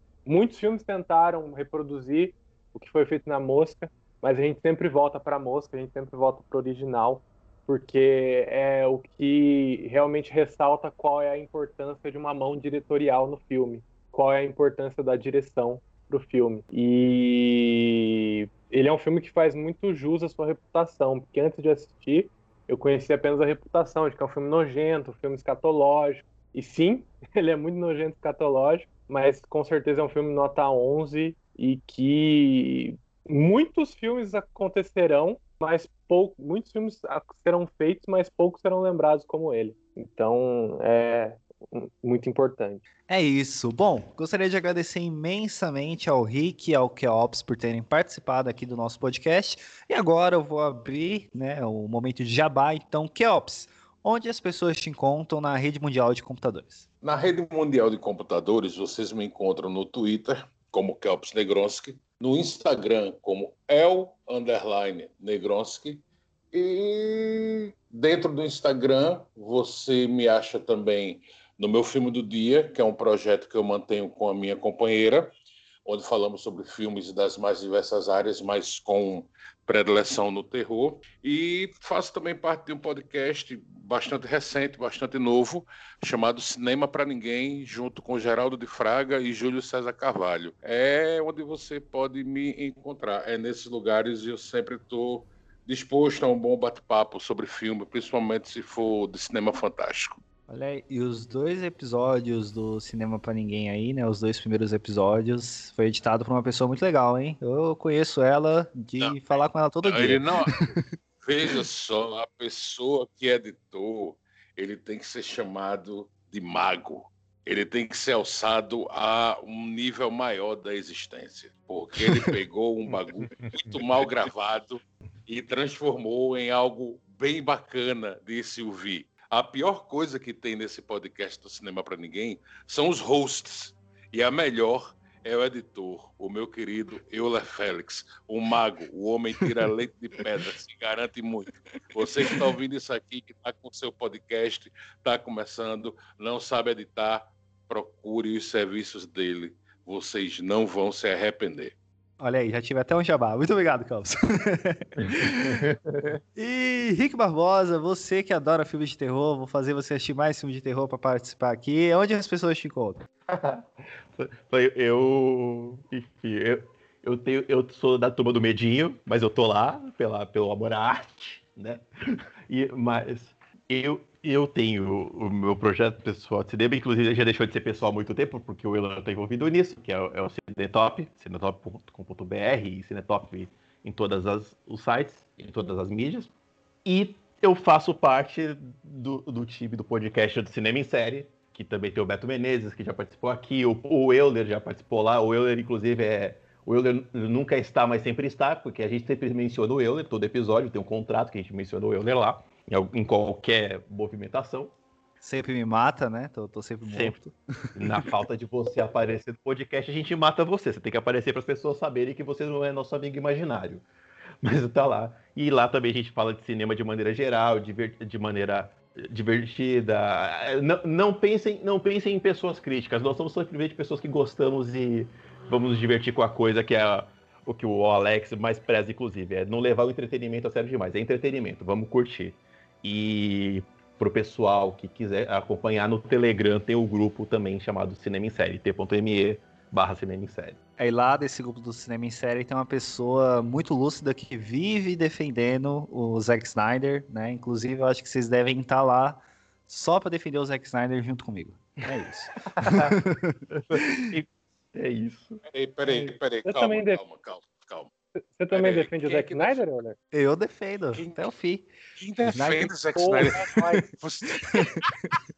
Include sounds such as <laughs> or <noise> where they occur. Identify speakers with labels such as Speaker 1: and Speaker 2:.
Speaker 1: Muitos filmes tentaram reproduzir o que foi feito na Mosca, mas a gente sempre volta para a Mosca, a gente sempre volta para o original, porque é o que realmente ressalta qual é a importância de uma mão diretorial no filme, qual é a importância da direção para o filme. E ele é um filme que faz muito jus à sua reputação, porque antes de assistir eu conheci apenas a reputação de que é um filme nojento, um filme escatológico. E sim, <laughs> ele é muito nojento escatológico, mas com certeza é um filme nota 11 e que muitos filmes acontecerão, mas pouco, muitos filmes serão feitos, mas poucos serão lembrados como ele. Então, é, muito importante.
Speaker 2: É isso. Bom, gostaria de agradecer imensamente ao Rick e ao Keops por terem participado aqui do nosso podcast. E agora eu vou abrir né, o momento de jabá. Então, Keops, onde as pessoas te encontram na rede mundial de computadores?
Speaker 3: Na rede mundial de computadores, vocês me encontram no Twitter como Keops Negronsky, no Instagram como El Underline Negronsky e dentro do Instagram você me acha também no meu filme do dia, que é um projeto que eu mantenho com a minha companheira, onde falamos sobre filmes das mais diversas áreas, mas com predileção no terror. E faço também parte de um podcast bastante recente, bastante novo, chamado Cinema para Ninguém, junto com Geraldo de Fraga e Júlio César Carvalho. É onde você pode me encontrar. É nesses lugares e eu sempre estou disposto a um bom bate-papo sobre filme, principalmente se for de cinema fantástico.
Speaker 2: Olha aí, e os dois episódios do Cinema para Ninguém aí, né? Os dois primeiros episódios, foi editado por uma pessoa muito legal, hein? Eu conheço ela de não, falar com ela todo
Speaker 3: não,
Speaker 2: dia.
Speaker 3: Ele não. <laughs> Veja só, a pessoa que editor, ele tem que ser chamado de mago. Ele tem que ser alçado a um nível maior da existência. Porque ele pegou um bagulho muito mal gravado e transformou em algo bem bacana de se ouvir. A pior coisa que tem nesse podcast do Cinema para Ninguém são os hosts. E a melhor é o editor, o meu querido Euler Félix, o mago, o homem tira leite de pedra, se garante muito. Você que está ouvindo isso aqui, que está com o seu podcast, está começando, não sabe editar, procure os serviços dele. Vocês não vão se arrepender.
Speaker 2: Olha aí, já tive até um jabá. Muito obrigado, Carlos. <laughs> e Rick Barbosa, você que adora filmes de terror, vou fazer você assistir mais filmes de terror para participar aqui. Onde as pessoas te encontram? <laughs>
Speaker 4: eu, enfim, eu, eu, tenho, eu sou da turma do Medinho, mas eu tô lá pela, pelo amor à arte, né? <laughs> E, mas eu, eu tenho o meu projeto pessoal de cinema, inclusive já deixou de ser pessoal há muito tempo, porque o Elan está envolvido nisso, que é, é o Cinetop, cinetop.com.br e Cinetop em todos os sites, em todas as mídias. E eu faço parte do, do time do podcast do Cinema em Série, que também tem o Beto Menezes, que já participou aqui, o, o Euler já participou lá, o Euler, inclusive, é. O Euler nunca está, mas sempre está, porque a gente sempre menciona o Euler, todo episódio tem um contrato que a gente menciona o Euler lá em qualquer movimentação.
Speaker 2: Sempre me mata, né? Tô, tô sempre morto.
Speaker 4: Sempre. Na falta de você aparecer no podcast, a gente mata você. Você tem que aparecer para as pessoas saberem que você não é nosso amigo imaginário. Mas tá lá. E lá também a gente fala de cinema de maneira geral, de, maneira divertida. Não, não, pensem, não pensem em pessoas críticas. Nós somos simplesmente pessoas que gostamos e vamos nos divertir com a coisa que é o que o Alex mais preza, inclusive. É não levar o entretenimento a sério demais. É entretenimento, vamos curtir. E para o pessoal que quiser acompanhar no Telegram, tem o grupo também chamado Cinema em Série, t.me barra Cinema em Série.
Speaker 2: Aí lá desse grupo do Cinema em Série tem uma pessoa muito lúcida que vive defendendo o Zack Snyder, né? Inclusive, eu acho que vocês devem estar lá só para defender o Zack Snyder junto comigo. É isso. <laughs>
Speaker 4: é isso.
Speaker 3: Peraí, peraí, peraí. Calma, calma, calma, calma.
Speaker 1: Você também defende o Zack Snyder, Olha?
Speaker 2: Eu defendo, quem, até o fim.
Speaker 3: Quem defende o Zack Snyder? <laughs>
Speaker 1: Você...